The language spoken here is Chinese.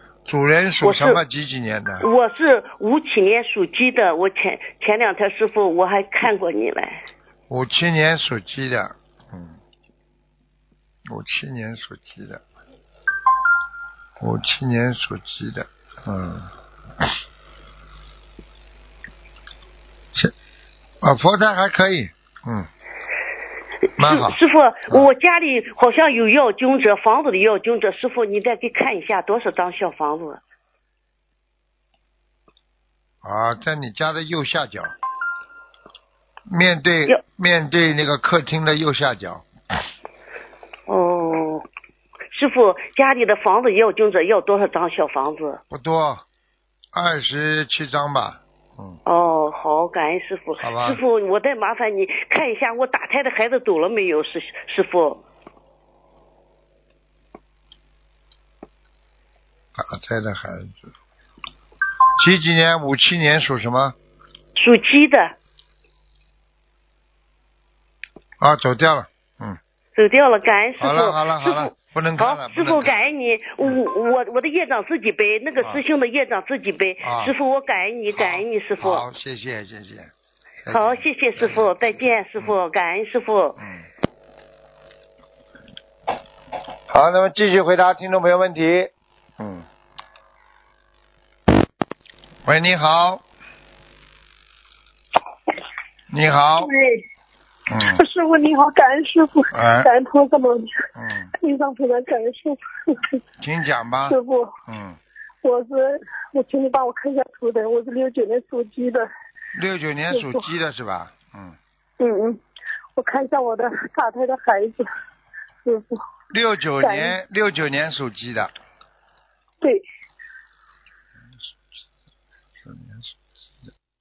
主人属我是什么？几几年的？我是五七年属鸡的，我前前两天师傅我还看过你来。五七年属鸡的，嗯，五七年属鸡的，五七年属鸡的，嗯，这啊佛台还可以，嗯，蛮好嗯师师傅，我家里好像有要经者，房子里要经者，师傅你再给看一下多少张小房子？啊，在你家的右下角，面对右面对那个客厅的右下角，哦，师傅家里的房子要经者要多少张小房子？不多，二十七张吧，嗯，哦，好，感恩师傅。好吧师傅，我再麻烦你看一下我打胎的孩子走了没有，师师傅？打胎的啊孩子，几几年？五七年属什么？属鸡的，啊，走掉了。嗯，走掉了，感恩师傅。好了好了好了师父，不能看了好，不师能傅看嗯感恩你，我我我的业障自己背，那个啊师兄的业障自己背。啊师傅，我感恩你，好感恩你，师傅。好，谢谢谢谢。再见好，谢谢师傅，再见，师。傅，感恩师傅。嗯。好，那么继续回答听众朋友问题。嗯。喂，你好。你好。喂，嗯师傅你好，感恩师傅，哎感恩菩萨们，嗯，地上菩萨，感恩师傅。请讲吧。师傅，嗯，我是我请你帮我看一下图腾，我是六九年属鸡的，六九年属鸡的是吧？嗯，嗯嗯，我看一下我的打胎的孩子，师傅，六九年六九年属鸡的。对，